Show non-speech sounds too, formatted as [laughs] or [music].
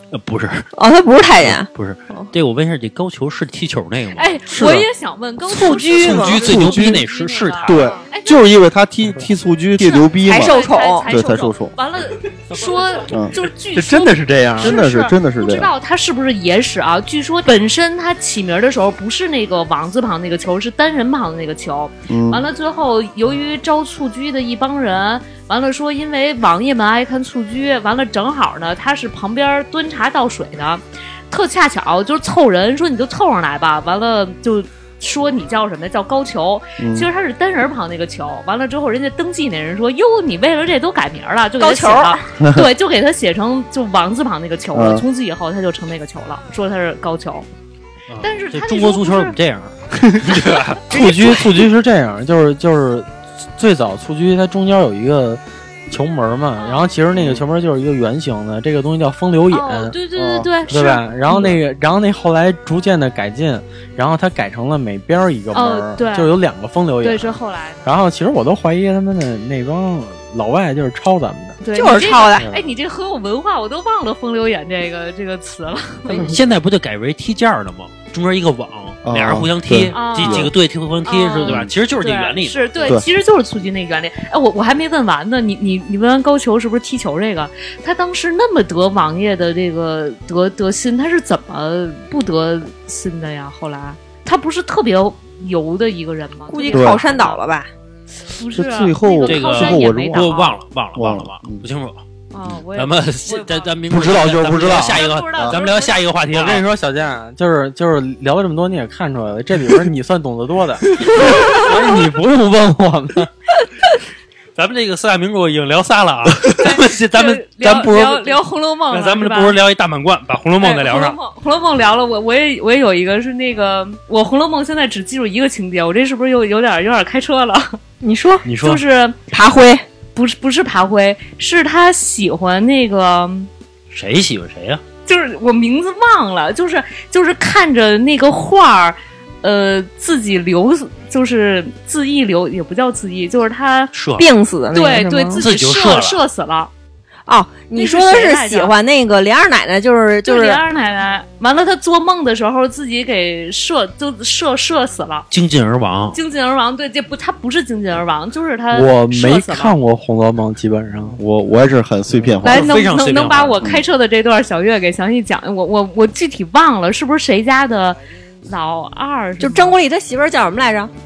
呃，不是哦，他不是太监，不是哦，这个我问一下，这高俅是踢球那个吗？哎，是的我也想问，刚蹴鞠是嘛蹴鞠最牛逼那是是他对，哎，那就是因为他嗯踢踢蹴鞠踢牛逼嘛还，受宠对才才受宠完了，说嗯就是据这说真的是这嗯样真的是真的是不这知样。道他是不是野史啊？据说本身他起名的时候不是那个王字旁那个球，是单人旁的那个球。嗯，完了，最后由于招蹴鞠的一帮人，完了呃说因为王爷们爱看蹴鞠，完了正好呢他是旁边端茶倒水的，特恰巧就是凑人，说你就凑上来吧。完了就说你叫什么叫高俅，嗯其实他是单人旁那个球。完了之后，人家登记那人说哟，你为了这都改名了，就给他写了， [laughs] 对，就给他写成就王字旁那个球了。嗯从此以后他就成那个球了，说他是高俅。啊但是这他那中时候国足不球是怎么这样啊？ [laughs] 蹴鞠，蹴鞠是这样，就是就是最早蹴鞠它中间有一个球门嘛，然后其实那个球门就是一个圆形的，这个东西叫风流眼。哦，对对对对，对是。吧？然后那个，然后那后来逐渐的改进，然后它改成了每边儿一个门儿，哦对就有两个风流对，眼。是后来的。然后其实我都怀疑他们的那帮老外就是抄咱们的，对，就你是这抄的。哎，你这很有文化，我都忘了“风流眼”这个这个词了。现在不就改为踢毽儿了吗？中间一个网，啊俩人互相踢对，嗯几啊几个队踢互相踢，啊是对吧？其实就是这对原理。是对，对其实就是蹴鞠那原理。哎，我我还没问完呢，你你你问完高俅是不是踢球这个？他当时那么得王爷的这个得得心，他是怎么不得心的呀？后来他不是特别油的一个人吗？估计特别靠山倒了吧？不是啊这最后那这靠个山也没倒我忘了，忘了，忘了，忘了嗯，不清楚。啊，我也咱们我也咱咱明不知道就是不知道下一个，不知道咱们聊下一个话题我跟你啊。说，小健，就是就是聊了这么多，你也看出来了，这里边儿你算懂得 [laughs] 多的，所以你不用问我们。 [laughs] 咱们这个四大名著已经聊仨了啊， [laughs] 咱们咱们聊咱不如聊聊《红楼梦》那了，咱们是吧不如聊一大满贯，把《红楼梦》再聊哎上。红楼梦》，红楼梦聊了，我我也我也有一个是那个，我《红楼梦》现在只记住一个情节，我这是不是有有点有点开车了？你说你说 [laughs] 就是爬灰不是不是爬灰，是他喜欢那个，谁喜欢谁呀？啊就是我名字忘了，就是就是看着那个画儿，呃，自己留就是自缢留，也不叫自缢，就是他射病死的那个对是对吗自自己就射射了射死了，哦，你说的那是谁是来着喜欢那个琏二奶奶，就是就是琏二奶奶。完了，他做梦的时候自己给射就射射死了。精尽而亡。精尽而亡，对，这不，他不是精尽而亡，就是呃他我射没死了看过《红楼梦》，基本上我我也是很碎片化来，就能非常能碎片能化把我开车的这段小月给详细讲？我我我具体忘了，是不是谁家的老二是吗？就张国立他媳妇儿叫什么来着？